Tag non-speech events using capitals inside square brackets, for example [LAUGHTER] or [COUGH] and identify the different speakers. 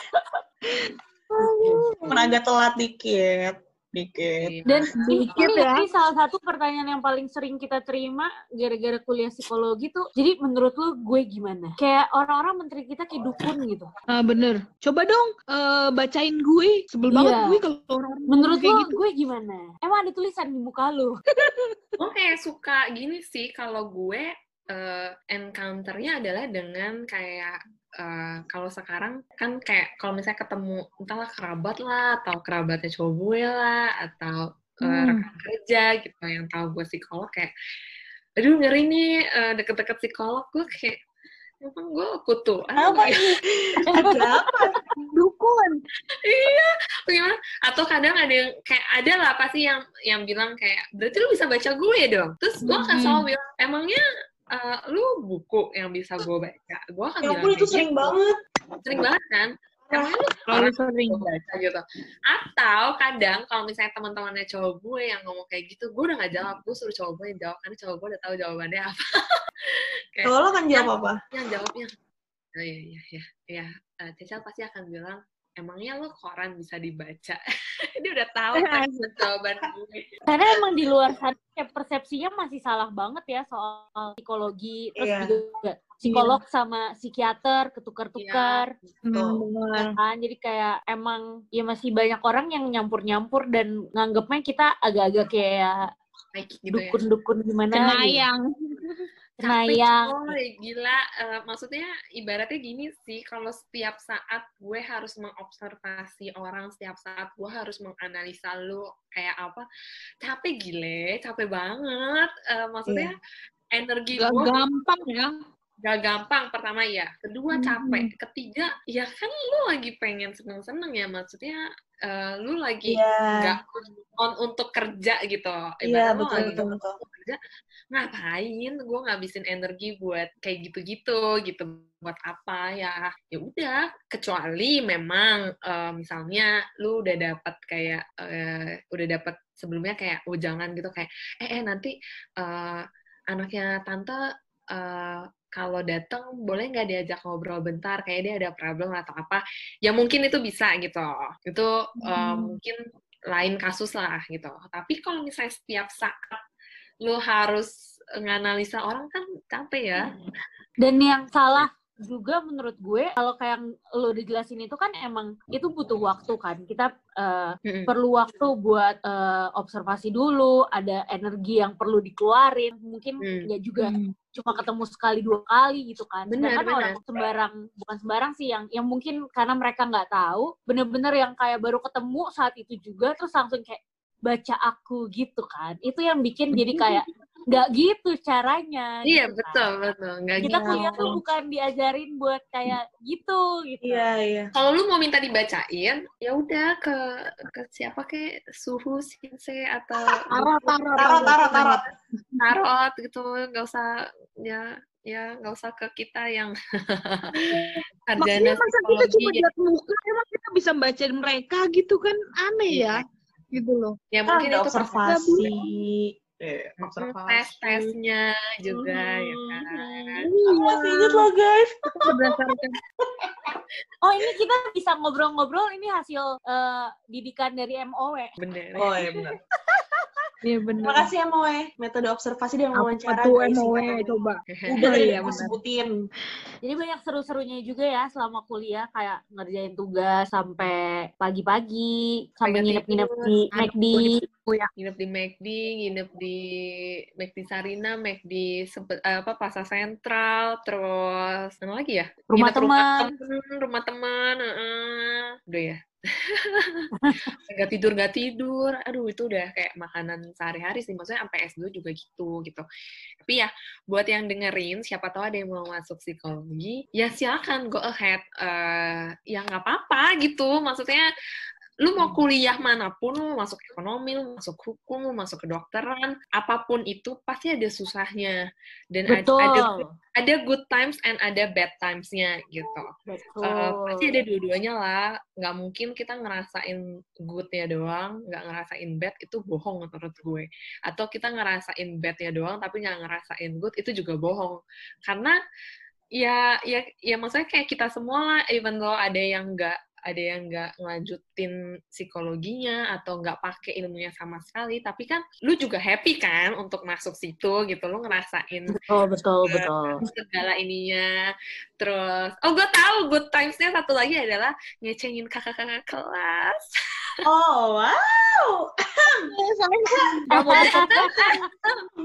Speaker 1: [LAUGHS] agak telat dikit. Dikit.
Speaker 2: Iya.
Speaker 3: Dan
Speaker 4: Sedikit
Speaker 3: ini,
Speaker 4: ya.
Speaker 3: ini salah satu pertanyaan yang paling sering kita terima gara-gara kuliah psikologi tuh. Jadi menurut lu gue gimana? Kayak orang-orang menteri kita kayak dukun gitu.
Speaker 4: Ah, bener. Coba dong eh, bacain gue. Sebel banget
Speaker 3: Iya.
Speaker 4: gue kalau orang
Speaker 3: Menurut
Speaker 4: kayak
Speaker 3: lu
Speaker 4: gitu.
Speaker 3: gue gimana? Emang ada tulisan di muka lu?
Speaker 2: gue kayak suka gini sih kalau gue eh, encounter-nya adalah dengan kayak eh, kalau sekarang kan kayak kalau misalnya ketemu entahlah kerabat lah atau kerabatnya cowok gue lah atau eh,
Speaker 4: Hmm.
Speaker 2: rekan kerja gitu yang tahu gue psikolog kayak aduh ngeri nih eh, deket-deket psikolog gue kayak emang gue kutu
Speaker 1: Apa ini? [LAUGHS] Ada apa?
Speaker 4: Dukun.
Speaker 2: iya gimana atau kadang ada yang kayak ada lah pasti yang yang bilang kayak berarti lu bisa baca gue dong terus gue akan
Speaker 4: Mhm.
Speaker 2: selalu bilang emangnya eh, lu buku yang bisa gue baca gue akan
Speaker 1: Ya
Speaker 2: bilang
Speaker 1: itu sering
Speaker 2: gitu.
Speaker 1: banget.
Speaker 2: sering banget kan emangnya lu orang
Speaker 4: sering.
Speaker 2: baca gitu atau kadang kalau misalnya teman-temannya cowok gue yang ngomong kayak gitu gue udah gak jawab gue suruh cowok gue yang jawab karena cowok gue udah tahu jawabannya apa [LAUGHS] kayak
Speaker 1: Kalau lo kan jawab apa?
Speaker 2: yang jawabnya oh iya iya iya iya Eh, Cecil pasti akan bilang emangnya lo koran bisa dibaca [LAUGHS] dia udah tahu kan [LAUGHS] jawaban gue
Speaker 3: Karena emang di luar sana persepsinya masih salah banget ya soal psikologi. Terus
Speaker 1: Iya.
Speaker 3: juga psikolog sama psikiater ketukar-tukar.
Speaker 4: Hmm, bener.
Speaker 3: ya kan jadi kayak emang ya masih banyak orang yang nyampur-nyampur dan nganggepnya kita agak-agak kayak
Speaker 2: baik gitu ya
Speaker 3: dukun-dukun gimana gitu. [LAUGHS]
Speaker 4: Cenayang.
Speaker 3: Cenayang.
Speaker 2: coy, gila. Eh, maksudnya ibaratnya gini sih, kalau setiap saat gue harus mengobservasi orang, setiap saat gue harus menganalisa lu kayak apa, capek gile, capek banget. Eh, maksudnya energi
Speaker 4: Gak
Speaker 2: gue
Speaker 4: gampang ya.
Speaker 2: Gak gampang pertama ya kedua
Speaker 4: Hmm.
Speaker 2: capek ketiga ya kan lu lagi pengen seneng-seneng ya maksudnya eh, lu lagi
Speaker 1: Iya.
Speaker 2: nggak on untuk kerja gitu
Speaker 1: Iya,
Speaker 2: lu
Speaker 1: betul,
Speaker 2: lagi
Speaker 1: betul,
Speaker 2: nggak
Speaker 1: betul.
Speaker 2: kerja ngapain gue ngabisin energi buat kayak gitu-gitu gitu buat apa ya ya udah kecuali memang eh, misalnya lu udah dapat kayak eh, udah dapat sebelumnya kayak oh jangan gitu kayak eh eh nanti eh, anaknya tante eh, kalau datang boleh nggak diajak ngobrol bentar kayak dia ada problem atau apa ya mungkin itu bisa gitu itu eh,
Speaker 1: Hmm.
Speaker 2: mungkin lain kasus lah gitu tapi kalau misalnya setiap saat lu harus nganalisa orang kan capek ya
Speaker 3: Dan yang salah juga menurut gue kalau kayak yang lo dijelasin itu kan emang itu butuh waktu kan kita eh,
Speaker 2: Mm-mm.
Speaker 3: perlu waktu buat eh, observasi dulu ada energi yang perlu dikeluarin mungkin
Speaker 2: Hmm.
Speaker 3: nggak juga
Speaker 4: Hmm.
Speaker 3: Cuma ketemu sekali dua kali gitu kan. Sedangkan
Speaker 2: benar.
Speaker 3: orang sembarang bukan sembarang sih yang yang mungkin karena mereka nggak tahu bener-bener yang kayak baru ketemu saat itu juga terus langsung kayak baca aku gitu kan. Itu yang bikin jadi kayak nggak gitu caranya
Speaker 2: iya
Speaker 3: gitu kan.
Speaker 2: betul betul nggak
Speaker 3: kita
Speaker 2: gitu
Speaker 3: kuliah tuh bukan diajarin buat kayak gitu gitu
Speaker 1: Iya, iya.
Speaker 2: kalau lu mau minta dibacain ya udah ke ke siapa ke suhu sinse atau
Speaker 4: Tarot, tarot,
Speaker 1: Tarot, tarot, tarot.
Speaker 2: tarot gitu nggak usah ya ya nggak usah ke kita yang [LAUGHS]
Speaker 4: Maksudnya
Speaker 2: sarjana
Speaker 4: masa kita cuma lihat muka, emang kita bisa baca mereka gitu kan aneh ya. Gitu loh.
Speaker 2: ya mungkin
Speaker 1: ada
Speaker 2: itu
Speaker 1: observasi. Eh,
Speaker 2: tes tesnya juga ya
Speaker 1: Hmm.
Speaker 2: kan
Speaker 1: Aku masih inget loh guys.
Speaker 4: Berdasarkan [LAUGHS]
Speaker 3: oh ini kita bisa ngobrol-ngobrol ini hasil eh, didikan dari MOW
Speaker 2: bener
Speaker 1: Oh iya benar. [LAUGHS]
Speaker 4: Iya benar.
Speaker 1: Terima kasih ya Moe. Metode observasi dan
Speaker 4: Apa
Speaker 1: wawancara
Speaker 4: tuh MOW
Speaker 1: singkat aja.
Speaker 4: coba.
Speaker 1: Udah
Speaker 4: Oh, iya,
Speaker 1: aku
Speaker 4: benar.
Speaker 1: sebutin.
Speaker 3: jadi banyak seru-serunya juga ya selama kuliah kayak ngerjain tugas sampai pagi-pagi sampai nginep-nginep di
Speaker 4: Aduh,
Speaker 3: McD
Speaker 2: nginep di McD, nginep di McD Sarina, McD eh, apa Pasar Sentral, terus mana lagi ya?
Speaker 3: Rumah teman.
Speaker 2: rumah teman, heeh. udah ya. [LAUGHS] Gak tidur gak tidur, aduh itu udah kayak makanan sehari-hari sih, maksudnya sampai S2 juga gitu gitu. Tapi ya buat yang dengerin, siapa tahu ada yang mau masuk psikologi, ya silakan go ahead, Eh ya nggak apa-apa gitu, maksudnya lu mau kuliah mana pun, lu masuk ekonomi, lu masuk hukum, lu masuk kedokteran, apa pun itu pasti ada susahnya dan ada,
Speaker 3: betul
Speaker 2: ada ada good times and ada bad times-nya gitu.
Speaker 3: betul
Speaker 2: Eh, pasti ada dua-duanya lah. Nggak mungkin kita ngerasain good-nya doang, nggak ngerasain bad itu bohong menurut gue. Atau kita ngerasain bad-nya doang tapi nggak ngerasain good itu juga bohong. Karena ya ya ya maksudnya kayak kita semua lah, even though ada yang nggak ada yang nggak ngelanjutin psikologinya atau nggak pakai ilmunya sama sekali, tapi kan lu juga happy kan untuk masuk situ gitu, lu ngerasain
Speaker 3: betul betul betul
Speaker 2: segala ininya. Terus, oh gue tahu good times-nya satu lagi adalah ngecengin kakak-kakak kelas.
Speaker 1: Oh wow.